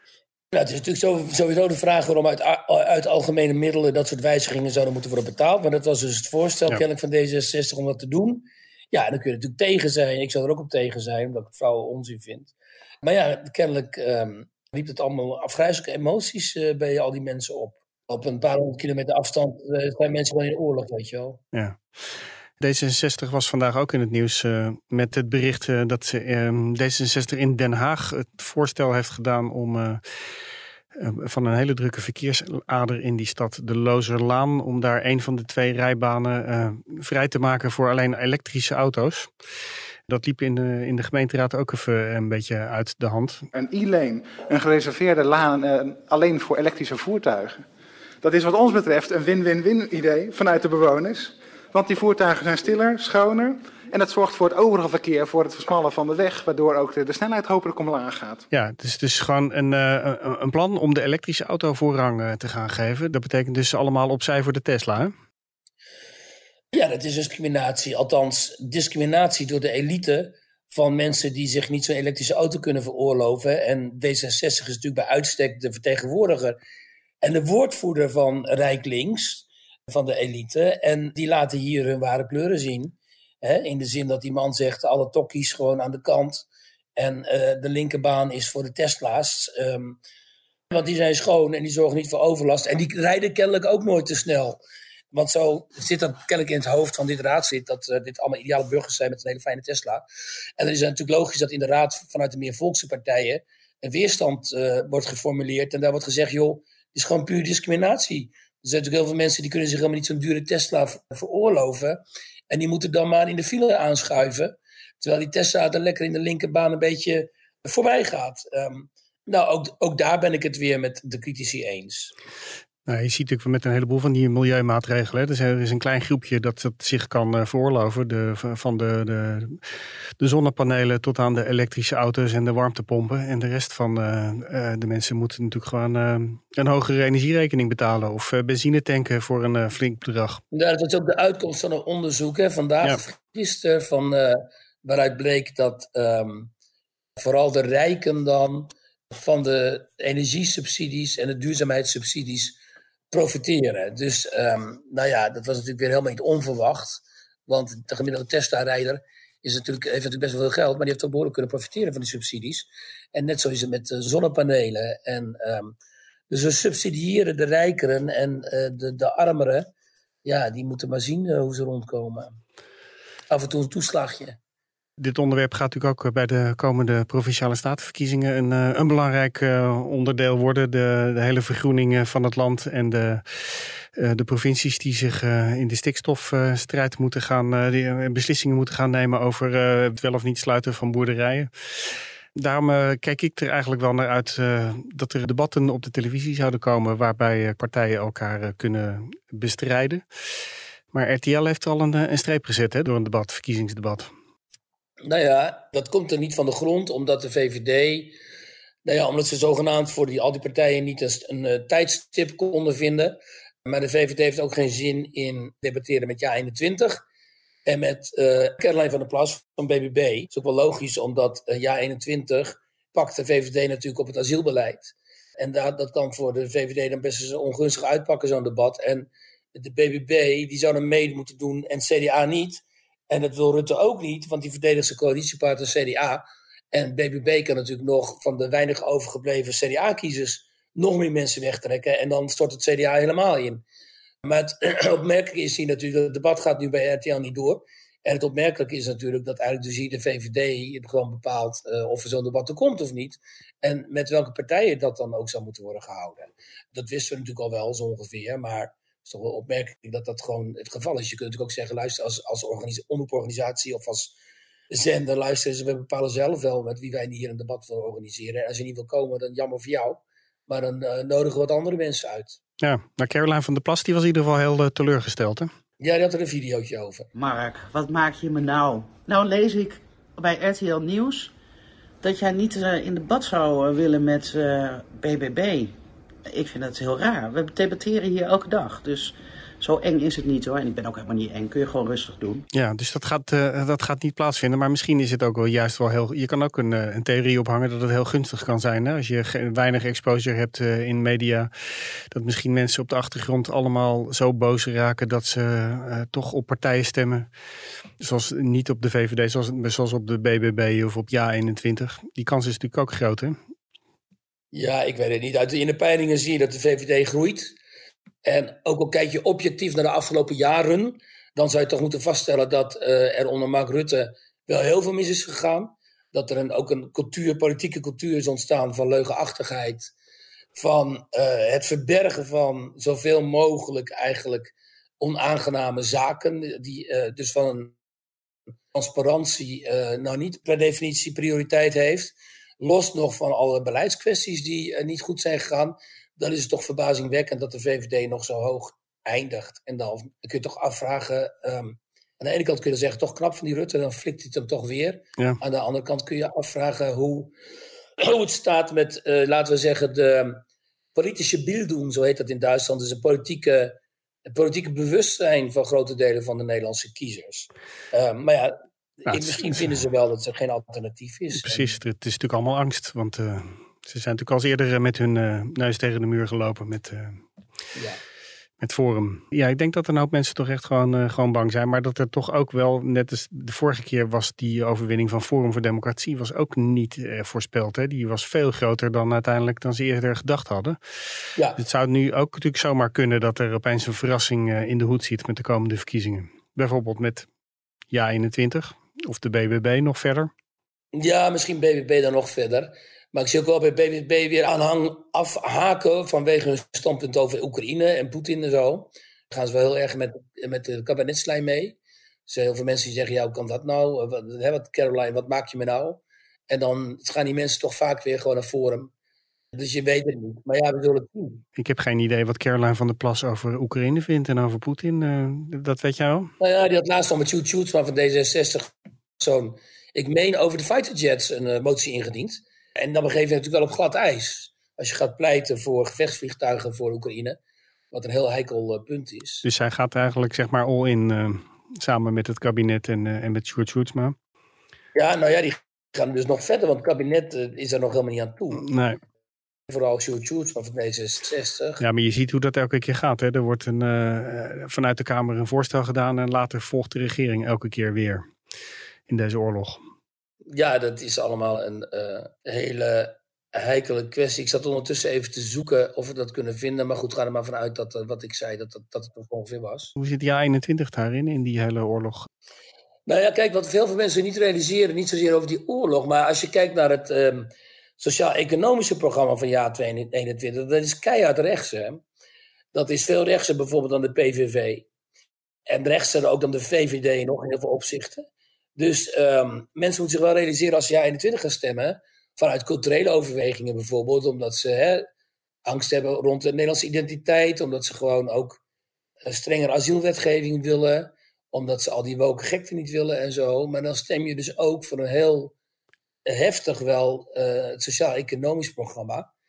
Nou, het is natuurlijk sowieso de vraag waarom uit, uit algemene middelen dat soort wijzigingen zouden moeten worden betaald. Maar dat was dus het voorstel ja. kennelijk van D66 om dat te doen. Ja, dan kun je natuurlijk tegen zijn. Ik zou er ook op tegen zijn, omdat ik het vrouwen onzin vind. Maar ja, kennelijk um, riep het allemaal afgrijzelijke emoties uh, bij al die mensen op. Op een paar honderd kilometer afstand uh, zijn mensen gewoon in oorlog, weet je wel. Ja. D66 was vandaag ook in het nieuws uh, met het bericht dat ze, D66 in Den Haag het voorstel heeft gedaan om van een hele drukke verkeersader in die stad, de Lozerlaan, om daar een van de twee rijbanen vrij te maken voor alleen elektrische auto's. Dat liep in de, in de gemeenteraad ook even een beetje uit de hand. Een e-lane, een gereserveerde laan uh, alleen voor elektrische voertuigen. Dat is wat ons betreft een win-win-win idee vanuit de bewoners. Want die voertuigen zijn stiller, schoner. En dat zorgt voor het overige verkeer, voor het versmallen van de weg, waardoor ook de, de snelheid hopelijk omlaag gaat. Ja, het is dus gewoon een, uh, een plan om de elektrische auto voorrang uh, te gaan geven. Dat betekent dus allemaal opzij voor de Tesla. Hè? Ja, dat is discriminatie. Althans, discriminatie door de elite van mensen die zich niet zo'n elektrische auto kunnen veroorloven. En D66 is natuurlijk bij uitstek de vertegenwoordiger en de woordvoerder van Rijk Links, van de elite. En die laten hier hun ware kleuren zien. In de zin dat die man zegt, alle tokkies gewoon aan de kant. En uh, de linkerbaan is voor de Tesla's. Um, want die zijn schoon en die zorgen niet voor overlast. En die rijden kennelijk ook nooit te snel. Want zo zit dat kennelijk in het hoofd van dit raadslid, dat uh, dit allemaal ideale burgers zijn met een hele fijne Tesla. En dan is het natuurlijk logisch dat in de raad vanuit de meer volkse partijen een weerstand uh, wordt geformuleerd. En daar wordt gezegd, joh, het is gewoon puur discriminatie. Er zijn natuurlijk heel veel mensen die kunnen zich helemaal niet zo'n dure Tesla veroorloven. En die moeten dan maar in de file aanschuiven. Terwijl die Tesla er lekker in de linkerbaan een beetje voorbij gaat. Um, nou, ook, ook daar ben ik het weer met de critici eens. Nou, je ziet natuurlijk met een heleboel van die milieumaatregelen. Dus er is een klein groepje dat het zich kan uh, veroorloven. De, van de, de, de, zonnepanelen tot aan de elektrische auto's en de warmtepompen. En de rest van uh, uh, de mensen moeten natuurlijk gewoon een hogere energierekening betalen. Of benzine tanken voor een flink bedrag. Ja, dat is ook de uitkomst van een onderzoek. Hè. Vandaag, ja. gisteren, van, waaruit bleek dat um, vooral de rijken dan van de energiesubsidies en de duurzaamheidssubsidies profiteren. Dus um, nou ja, dat was natuurlijk weer helemaal niet onverwacht. Want de gemiddelde Tesla-rijder is natuurlijk, heeft natuurlijk best wel veel geld, maar die heeft ook behoorlijk kunnen profiteren van die subsidies. En net zo is het met uh, zonnepanelen. En, um, dus we subsidiëren de rijkeren en uh, de, de armeren. Ja, die moeten maar zien uh, hoe ze rondkomen. Af en toe een toeslagje. Dit onderwerp gaat natuurlijk ook bij de komende provinciale statenverkiezingen een, een belangrijk onderdeel worden. De, de, hele vergroening van het land en de, de provincies die zich in de stikstofstrijd moeten gaan, beslissingen moeten gaan nemen over het wel of niet sluiten van boerderijen. Daarom kijk ik er eigenlijk wel naar uit dat er debatten op de televisie zouden komen waarbij partijen elkaar kunnen bestrijden. Maar RTL heeft al een, een streep gezet hè, door een debat, verkiezingsdebat. Nou ja, dat komt er niet van de grond, omdat de VVD, nou ja, omdat ze zogenaamd voor die, al die partijen niet een, een uh, tijdstip konden vinden. Maar de VVD heeft ook geen zin in debatteren met Ja21 en met uh, Caroline van der Plas van BBB. Dat is ook wel logisch, omdat uh, Ja21 pakt de VVD natuurlijk op het asielbeleid. En dat, dat kan voor de VVD dan best eens ongunstig uitpakken, zo'n debat. En de BBB, die zou dan mee moeten doen en CDA niet. En dat wil Rutte ook niet, want die verdedigt zijn coalitiepartner CDA. En BBB kan natuurlijk nog van de weinig overgebleven CDA-kiezers nog meer mensen wegtrekken. En dan stort het CDA helemaal in. Maar het opmerkelijke is hier natuurlijk, het debat gaat nu bij RTL niet door. En het opmerkelijke is natuurlijk dat eigenlijk dus hier de VVD gewoon bepaalt uh, of er zo'n debat er komt of niet. En met welke partijen dat dan ook zou moeten worden gehouden. Dat wisten we natuurlijk al wel zo ongeveer, maar is toch wel opmerkelijk dat dat gewoon het geval is. Je kunt natuurlijk ook zeggen, luister, als, als omroeporganisatie of als zender, luister eens, we bepalen zelf wel met wie wij hier een debat willen organiseren. En als je niet wil komen, dan jammer voor jou. Maar dan uh, nodigen we wat andere mensen uit. Ja, nou Caroline van der Plas, die was in ieder geval heel uh, teleurgesteld, hè? Ja, die had er een videootje over. Mark, wat maak je me nou? Nou lees ik bij RTL Nieuws dat jij niet uh, in debat zou willen met BBB ik vind dat heel raar. We debatteren hier elke dag. Dus zo eng is het niet hoor. En ik ben ook helemaal niet eng. Kun je gewoon rustig doen. Ja, dus dat gaat, uh, dat gaat niet plaatsvinden. Maar misschien is het ook wel juist wel heel... Je kan ook een, een theorie ophangen dat het heel gunstig kan zijn. Hè? Als je weinig exposure hebt uh, in media. Dat misschien mensen op de achtergrond allemaal zo boos raken... dat ze toch op partijen stemmen. Zoals niet op de VVD, zoals, zoals op de BBB of op Ja21. Die kans is natuurlijk ook groot hè? Ja, ik weet het niet. In de peilingen zie je dat de VVD groeit. En ook al kijk je objectief naar de afgelopen jaren, dan zou je toch moeten vaststellen dat uh, er onder Mark Rutte wel heel veel mis is gegaan. Dat er een, ook een politieke cultuur is ontstaan van leugenachtigheid. Van uh, het verbergen van zoveel mogelijk eigenlijk onaangename zaken. Die, uh, dus van een transparantie nou niet per definitie prioriteit heeft, los nog van alle beleidskwesties die niet goed zijn gegaan, dan is het toch verbazingwekkend dat de VVD nog zo hoog eindigt. En dan kun je toch afvragen, um, aan de ene kant kun je zeggen, toch knap van die Rutte, dan flikt hij het hem toch weer. Ja. Aan de andere kant kun je afvragen hoe, hoe het staat met, uh, laten we zeggen, de politische Bildung, zo heet dat in Duitsland. Dus een politieke, het politieke bewustzijn van grote delen van de Nederlandse kiezers. Uh, maar ja, Nou, misschien vinden ze wel dat er geen alternatief is. Precies, het is natuurlijk allemaal angst. Want eh, ze zijn natuurlijk al eerder eh, met hun eh, neus tegen de muur gelopen met, Ja. met Forum. Ja, ik denk dat een hoop mensen toch echt gewoon, gewoon bang zijn. Maar dat er toch ook wel, net als de vorige keer was die overwinning van Forum voor Democratie was ook niet voorspeld. Hè? Die was veel groter dan uiteindelijk dan ze eerder gedacht hadden. Ja. Het zou nu ook natuurlijk zomaar kunnen dat er opeens een verrassing in de hoed zit met de komende verkiezingen. Bijvoorbeeld met Ja 21 of de BBB nog verder. Ja, misschien BBB dan nog verder. Maar ik zie ook wel bij BBB weer aanhang afhaken vanwege hun standpunt over Oekraïne en Poetin en zo. Dan gaan ze wel heel erg met, met de kabinetslijn mee. Er zijn heel veel mensen die zeggen, ja, hoe kan dat nou? Wat, Caroline, wat maak je me nou? En dan gaan die mensen toch vaak weer gewoon naar Forum. Dus je weet het niet. Maar ja, we zullen het zien. Ik heb geen idee wat Caroline van der Plas over Oekraïne vindt en over Poetin. Eh, dat weet jij wel? Nou ja, die had laatst al met Sjoerd Sjoerdsma van D66 zo'n, ik meen over de fighterjets, een eh, motie ingediend. En dan begeef je natuurlijk wel op glad ijs. Als je gaat pleiten voor gevechtsvliegtuigen voor Oekraïne. Wat een heel heikel eh, punt is. Dus zij gaat eigenlijk zeg maar all in eh, samen met het kabinet en, en met Sjoerd Sjoerdsma. Ja, nou ja, die gaan dus nog verder, want het kabinet is er nog helemaal niet aan toe. Nee. Vooral Sjoerd Sjoerdsma van D66. Ja, maar je ziet hoe dat elke keer gaat. Hè? Er wordt een, vanuit de Kamer een voorstel gedaan en later volgt de regering elke keer weer in deze oorlog. Ja, dat is allemaal een eh, hele heikele kwestie. Ik zat ondertussen even te zoeken of we dat kunnen vinden. Maar goed, ga er maar vanuit dat eh, wat ik zei, dat, dat, dat het nog ongeveer was. Hoe zit die 21 daarin, in die hele oorlog? Nou ja, kijk, wat veel van mensen niet realiseren, niet zozeer over die oorlog, maar als je kijkt naar het ehm, sociaal-economische programma van jaar 2021, dat is keihard rechts. Hè? Dat is veel rechtser bijvoorbeeld dan de PVV. En rechtser ook dan de VVD nog in heel veel opzichten. Dus ehm, mensen moeten zich wel realiseren als ze jaar 21 gaan stemmen, vanuit culturele overwegingen bijvoorbeeld, omdat ze hè, angst hebben rond de Nederlandse identiteit, omdat ze gewoon ook een strengere asielwetgeving willen omdat ze al die woke gekte niet willen en zo. Maar dan stem je dus ook voor een heel heftig wel eh, sociaal-economisch programma.